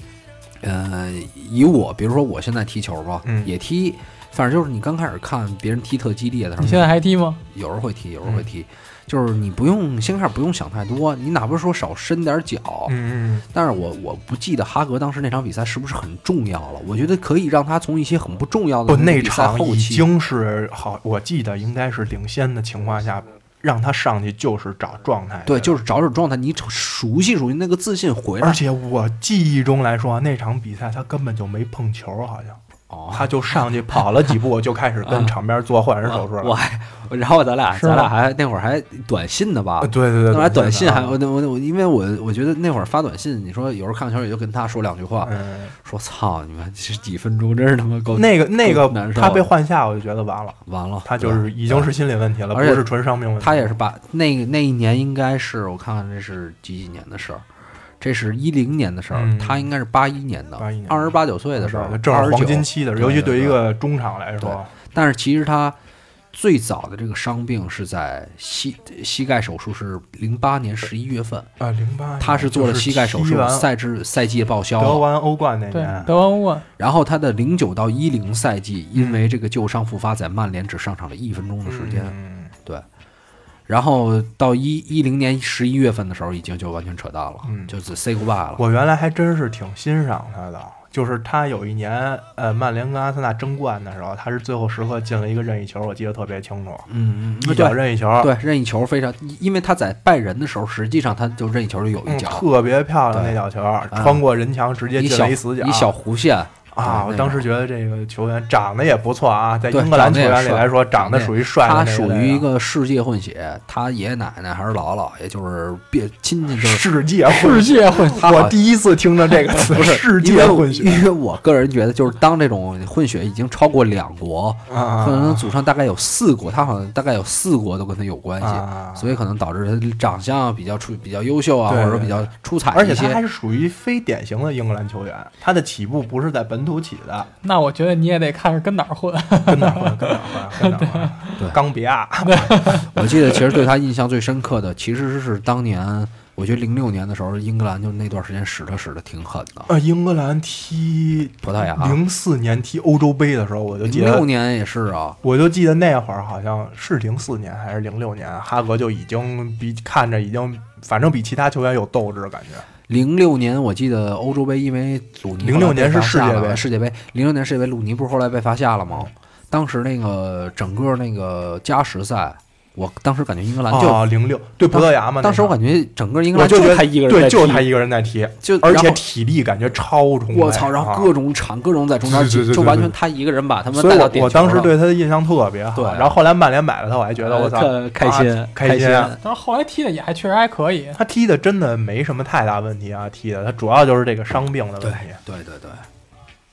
呃，以我比如说我现在踢球吧，嗯也踢，反正就是你刚开始看别人踢特激烈的时候，嗯你现在还踢吗？有时候会踢，有时候会踢，就是你不用先开始不用想太多，你哪怕说少伸点脚，嗯但是我我不记得哈格当时那场比赛是不是很重要了，我觉得可以让他从一些很不重要的不，那比赛场嗯后已期，经是好，我记得应该是领先的情况下，让他上去就是找状态。对，就是找找状态，你熟悉熟悉那个自信回而来，啊且我记忆中来说，那场比赛他根本就没碰球，好像哦，嗯他就上去跑了几步，就开始跟场边做换人手术我了。还，然后咱俩是吧咱俩还那会儿还短信呢吧啊，？对对对，那会儿还短对信还啊我我我，因为我我觉得那会儿发短信，你说有时候看小雨就跟他说两句话，嗯，说操你们这几分钟真是他妈够那个那够个哦难受他被换下，我就觉得完了，完了，他就是已经是心理问题了，不而且是纯伤病问题。他也是把那个那一年应该是我看看这是几几年的事儿，这是一零年的事儿，嗯他应该是八一年的， 81年二十八九岁的时是吧候，正是黄金29期的时对候，尤其对对一对个中场来说，但是其实他最早的这个伤病是在膝膝盖手术是零八年十一月份，啊，零八他是做了膝盖手术，完赛制赛季报销得了。完欧冠那对年，，德文沃然后他的零九到一零赛季，因嗯为这个旧伤复发，在曼联只上场了一分钟的时间。嗯然后到一一零年十一月份的时候，已经就完全扯淡了，嗯就是 say goodbye 了。我原来还真是挺欣赏他的，就是他有一年，呃，曼联跟阿森纳争冠的时候，他是最后时刻进了一个任意球，我记得特别清楚，嗯嗯，一嗯脚对任意球，对，任意球非常，因为他在拜仁的时候，实际上他就任意球就有嗯，一脚，啊特别漂亮那脚球，穿过人墙直接一进小了一死角，一小弧线啊！嗯我那当种时觉得这个球员长得也不错啊，在对英格兰长球得也员里帅来说，长长得得属于帅的那啊他类的，属于一个世界混血，他爷爷奶奶还是姥姥，也就是别亲戚就是。世界混世血。界混他好我第一次听着这个 词， 不是世因为界我混血因为我个人觉得，就是当这种混血已经超过两国，啊可能祖上大概有四国，他好像大概有四国都跟他有关系，啊所以可能导致他长相比较出比较优秀啊，对或者说对比较出彩而且一他还些。是属于非典型的英格兰球员，他的起步不是在本土起 的， 那我觉得你也得看是跟哪儿混。 跟哪儿混跟哪儿混跟啊哪儿 对混，冈比亚，我记得其实对他印象最深刻的，其实是当年我觉得零六年的时候，英格兰就那段时间使他使的挺狠的。呃，英格兰踢葡萄牙零四年踢欧洲杯的时候，我就记零六得，年也是啊，我就记得那会儿好像是零四年还是零六年，哈格就已经比看着已经，反正比其他球员有斗志，感觉零六年我记得欧洲杯，因为鲁尼06年是世世界杯嗯世界杯零六年世界杯，鲁尼不是后来被罚下了吗？当时那个整个那个加时赛，我当时感觉英格兰就、啊，零六对葡萄牙嘛，当时我那感觉整个英会格儿兰我就觉得他一个人在对，就踢他一个人在踢，就而且然后体力感觉超充沛，我操，然后啊各种铲，各种在中间对对对挤，对就完全对他一个人把他们所以带到我点我球当时了对他的印象特别好。对然后后来曼联买了他，我还觉得呃我操，特开啊心开开心啊。但是后来踢的也还确实还可以，他踢的真的没什么太大问题啊，踢的他主要就是这个伤病的问题。对对对，